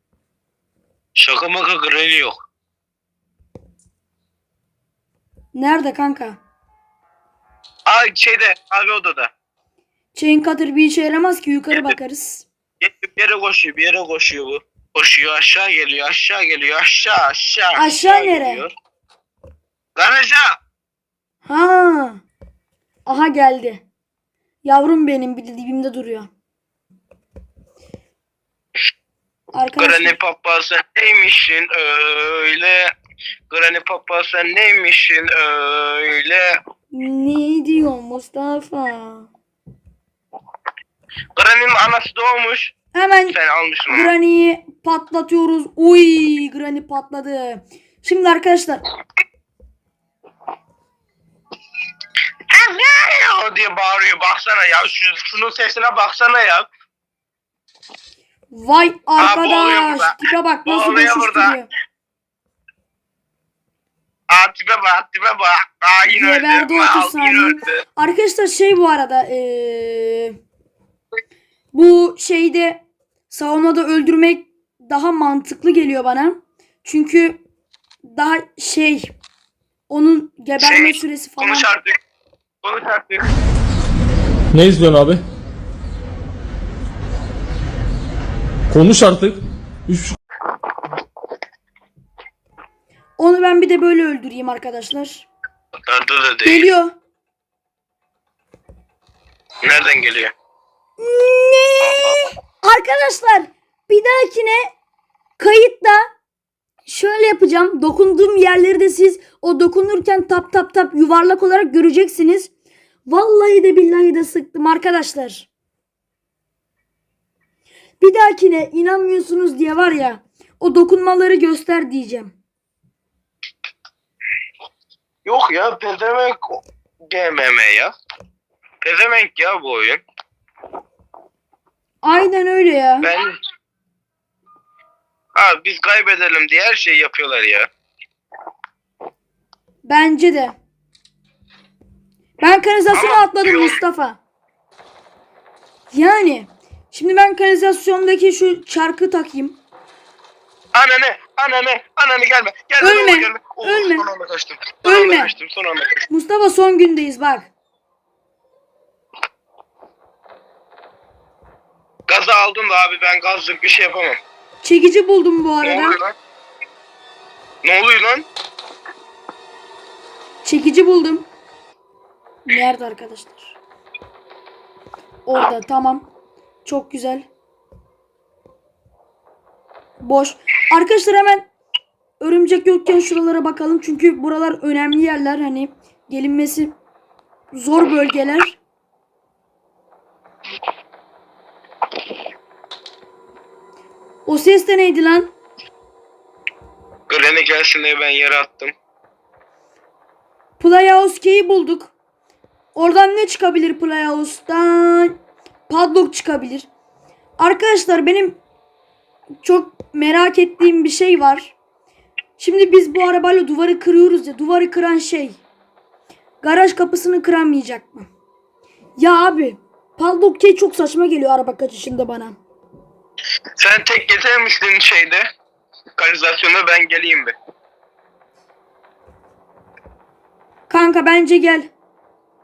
Şaka maka Granny yok. Nerede kanka? Aa şeyde abi odada. Chain cutter bir işe yaramaz ki yukarı bakarız. Bir yere koşuyor bir yere koşuyor bu. Koşuyor aşağı geliyor aşağı geliyor aşağı aşağı. Aşağı nere? geliyor. Garaja. Ha. Aha geldi. Yavrum benim bir de dibimde duruyor. Arkadaşlar Granny Papa sen neymişsin öyle? Granny Papa sen neymişsin öyle? ne diyor Mustafa? Granny'nin anası doğmuş. Hemen Sen almışsın onu. Granny'yi patlatıyoruz. Uy Granny patladı. Şimdi arkadaşlar O diye bağırıyor baksana ya şu, şunun sesine baksana ya. Vay arkadaş burada. tipe bak nasıl koşuşturuyor. Aa tipe bak tipe bak. Aa yine Geberdi öldü. 30 Aa, yine saniye. öldü. Arkadaşlar şey bu arada eee, bu şeyde saunada öldürmek daha mantıklı geliyor bana. Çünkü daha şey onun geberme Şey, süresi falan. Konuş artık. Konuş artık. Ne izliyorsun abi? Konuş artık. Üç Onu ben bir de böyle öldüreyim arkadaşlar. Nerede de değil. Geliyor. Nereden geliyor? Ne? Arkadaşlar bir dahakine kayıtta şöyle yapacağım. Dokunduğum yerleri de siz o dokunurken tap tap tap yuvarlak olarak göreceksiniz. Vallahi de billahi de sıktım arkadaşlar. Bir dahakine inanmıyorsunuz diye var ya o dokunmaları göster diyeceğim. Yok ya pezevenk GMM ya. Pezevenk ya bu oyun. Aynen öyle ya. Ben... Abi biz kaybedelim diye her şeyi yapıyorlar ya. Bence de. Ben kanalizasyona Ama atladım Mustafa. Yani şimdi ben kanalizasyondaki şu çarkı takayım. Ananı, ananı, ananı gelme. Gelme, Ölme, ne olur gelme. Oh, ölme. Son anda kaçtım. Son Ölme. anda kaçtım, son anda kaçtım. Mustafa son gündeyiz bak. Gazı aldım da abi ben gazlık bir şey yapamam. Çekici buldum bu Ne arada. oluyor lan? Ne oluyor lan? Çekici buldum. Nerede arkadaşlar? Orada tamam. Çok güzel. Boş. Arkadaşlar hemen örümcek yokken şuralara bakalım. Çünkü buralar önemli yerler. Hani gelinmesi zor bölgeler. O ses de neydi lan? Granny gelsin diye ben yere attım. Playhouse Key'i bulduk. Oradan ne çıkabilir Playhouse'dan? Padlock çıkabilir. Arkadaşlar benim çok merak ettiğim bir şey var. Şimdi biz bu arabayla duvarı kırıyoruz ya. Duvarı kıran şey. Garaj kapısını kıramayacak mı? Ya abi. Padlock Key çok saçma geliyor araba kaçışında bana. Sen tek getirmiştin şeyde. Kanalizasyonda ben geleyim bir. Kanka bence gel.